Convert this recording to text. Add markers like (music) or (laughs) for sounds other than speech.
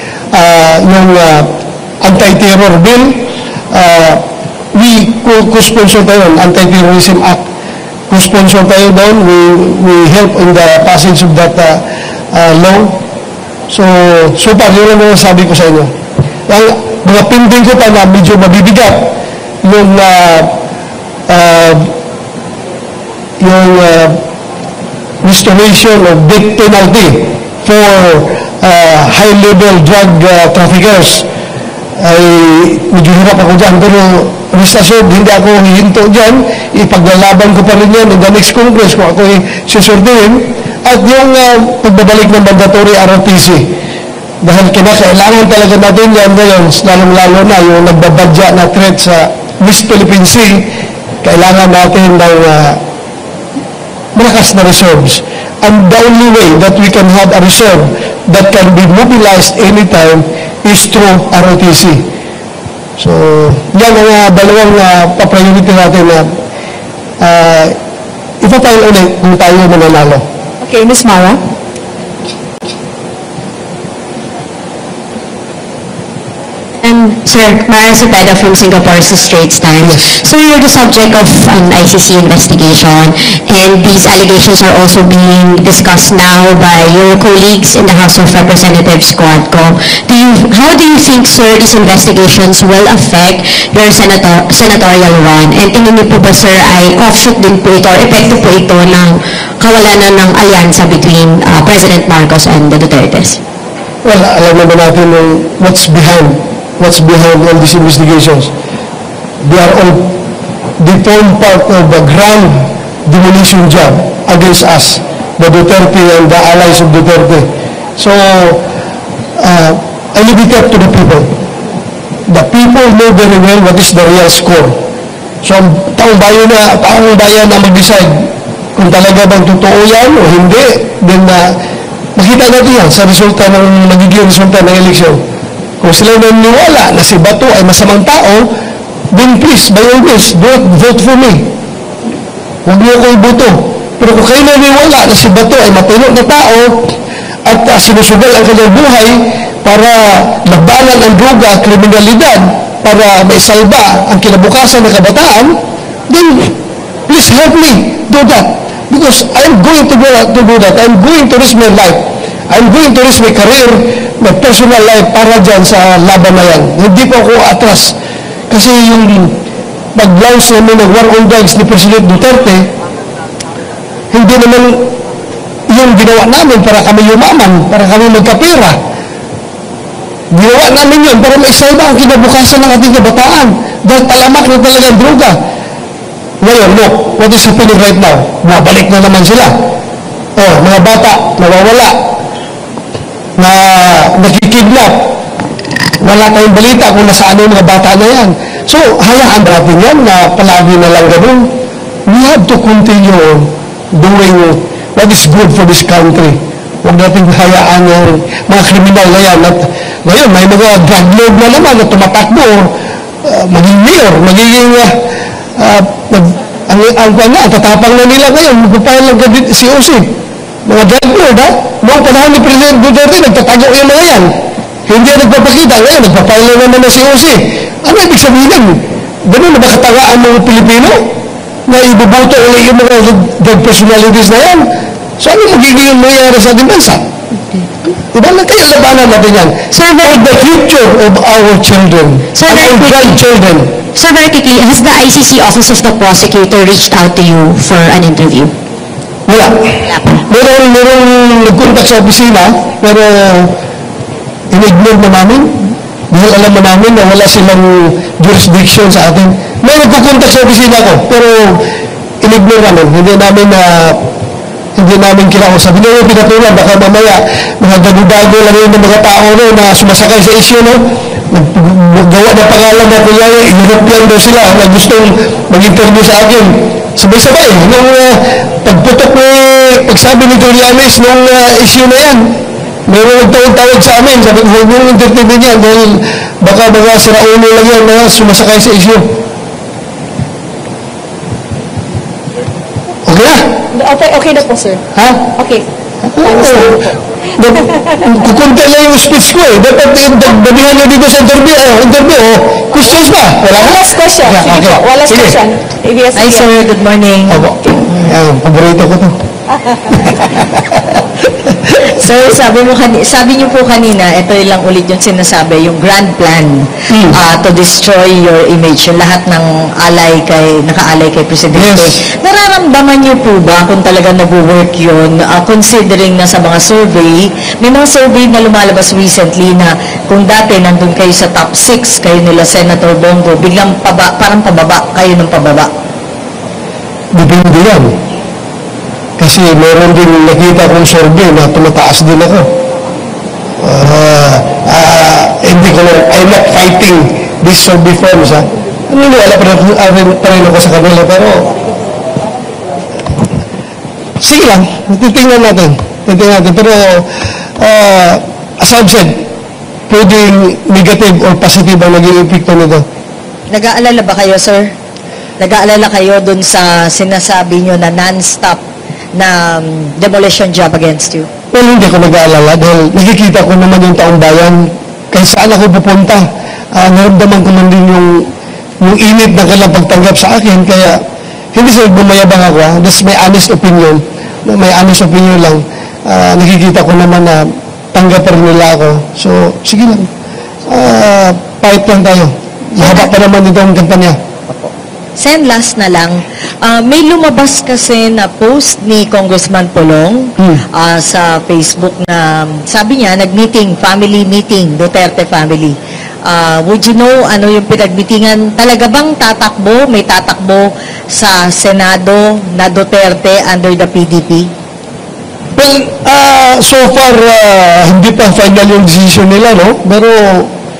Uh, yung uh, Anti-Terror Bill, uh, we co-sponsor tayo, Anti-Terrorism Act. Co-sponsor tayo doon, we, we help in the passage of that uh, uh, law. So, so far, yun ang sabi ko sa inyo. Ang mga pending ko pa na medyo mabibigat, yung uh, uh, yung uh, restoration of death penalty for uh, high-level drug uh, traffickers ay medyo hirap ako dyan. Pero rest assured, hindi ako hihinto dyan. Ipaglalaban ko pa rin yan in the next Congress kung ako susurduin. At yung uh, pagbabalik ng mandatory ROTC, dahil kinakailangan talaga natin yan ngayon, lalong-lalo na yung nagbabadya na threat sa West Philippine Sea, kailangan natin ng uh, malakas na reserves. And the only way that we can have a reserve that can be mobilized anytime is through ROTC. So, yan ang uh, dalawang uh, pa-priority natin na uh, ipapile ulit kung tayo mananalo. Okay, Ms. Mara? And Sir, Mara Cepeda from Singapore's Straits Times. So you're the subject of an ICC investigation and these allegations are also being discussed now by your colleagues in the House of Representatives, Quadcom. Do you, how do you think, sir, these investigations will affect your senator, senatorial run? And tingin niyo po ba, sir, ay offshoot din po ito or epekto po ito ng kawalanan ng alyansa between uh, President Marcos and the Dutertes? Well, alam naman natin what's behind, what's behind all these investigations. They are all, they form part of a grand demolition job against us, the Duterte and the allies of Duterte. So, uh, I leave it up to the people. The people know very well what is the real score. So, taong bayan na, taong bayan na mag-decide kung talaga bang totoo yan o hindi, then uh, makita natin yan sa resulta ng magiging resulta ng eleksyon. Kung sila naniniwala na si Bato ay masamang tao, then please, by all means, vote, vote for me. Huwag niyo ako iboto. Pero kung kayo naniniwala na si Bato ay matino na tao at uh, sinusugal ang kanyang buhay para labanan ang droga, kriminalidad, para maisalba ang kinabukasan ng kabataan, then please help me do that. Because I'm going to, go, to do that. I'm going to risk my life. I'm going to risk my career, my personal life para dyan sa laban na yan. Hindi po ako atras. Kasi yung pag-launch namin ng war on drugs ni President Duterte, hindi naman yung ginawa namin para kami yumaman, para kami magkapira. Ginawa namin yun para maisalba ang kinabukasan ng ating kabataan. Dahil talamak na talaga ang droga. Ngayon, look, what is happening right now? Mabalik na naman sila. Oh, mga bata, nawawala. Na nakikidnap. Wala tayong balita kung nasaan yung mga bata na yan. So, hayaan natin yan na palagi na lang ganun. We have to continue doing what is good for this country. Huwag natin hayaan yung mga kriminal na yan. At ngayon, may mga drug lord na naman na tumatakbo. Uh, maging mayor, magiging uh, uh, mag, ang, ang, ang, ang tatapang na nila ngayon, magpapahal ng gabi si OC. Mga drug lord, ha? Noong panahon ni President Duterte, nagtatago yung mga yan. Hindi yan nagpapakita. Ngayon, nagpapahal na naman na si. Ano ibig sabihin yan? Ganun na ba katagaan ng Pilipino? Na ibubuto ulit yung mga drug personalities na yan? So ano magiging mangyayari sa ating bansa? Diba na kaya labanan natin yan? Sir, For very, the future of our children, Sir, and our grandchildren. Sir, very quickly, has the ICC Office of the Prosecutor reached out to you for an interview? Wala. Meron, meron nag-contact sa opisina, pero in-ignore na namin. Dahil alam na namin na wala silang jurisdiction sa atin. May nagkukontak sa opisina ko, pero in-ignore namin. Hindi namin na hindi namin kinausap. Hindi namin pinatulan. Baka mamaya, mga gago-gago lang yun ng mga tao no, na sumasakay sa issue, no? Gawa ng pangalan na kuya, European daw sila na gustong mag-interview sa akin. Sabay-sabay, nung uh, pagputok ni, pagsabi ni Julianes nung uh, issue na yan, Meron nagtawag-tawag sa amin, sabi ko, huwag mo entertainin yan dahil baka mga siraulo lang yan na sumasakay sa issue. Okay na? Okay, okay na po, sir. Ha? Okay. Kukunti lang yung speech ko eh. Dapat dagdabihan nyo dito sa interview. Oh, interview. Oh. Questions ba? Wala na? last question. Yeah, Sige okay. po, last Sige. question. ABS Hi, sir. Good morning. Opo. Ayan, paborito ko to. (laughs) Sir, sabi mo kani- sabi niyo po kanina, ito lang ulit yung sinasabi, yung grand plan Hmm. ah, to destroy your image, yung lahat ng alay kay nakaalay kay Presidente. Yes. Nararamdaman niyo po ba kung talaga nag-work yun, ah, considering na sa mga survey, may mga survey na lumalabas recently na kung dati nandun kayo sa top 6, kayo nila Senator Bongo, biglang paba, parang pababa, kayo ng pababa. Depende yan. Kasi meron din nakita kong survey na tumataas din ako. Ah, ah, hindi ko lang, I'm not fighting these survey firms, ha. Naniniwala pa ah, rin- pa rin ako sa kanila, pero sige lang, titingnan natin. Titingnan natin. Pero, ah, as I've said, pwedeng negative or positive ang naging epekto nito. Nag-aalala ba kayo, sir? Nag-aalala kayo dun sa sinasabi nyo na non-stop na um, demolition job against you? Well, hindi ko nag-aalala dahil nakikita ko naman yung taong bayan kahit saan ako pupunta. Uh, naramdaman ko man din yung, yung init ng kanilang pagtanggap sa akin. Kaya hindi sila bumayabang ako. Ha? That's my honest opinion. My honest opinion lang. Ah, nakikita ko naman na tanggap rin nila ako. So, sige lang. Ah, fight lang tayo. Mahaba pa naman itong kampanya. Sen, last na lang. Ah, may lumabas kasi na post ni Congressman Pulong Hmm. ah, sa Facebook na sabi niya, nag-meeting, family meeting, Duterte family. Ah, would you know ano yung pinagmitingan? Talaga bang tatakbo, may tatakbo sa Senado na Duterte under the PDP? Well, ah, so far, ah, hindi pa final yung decision nila, no? Pero,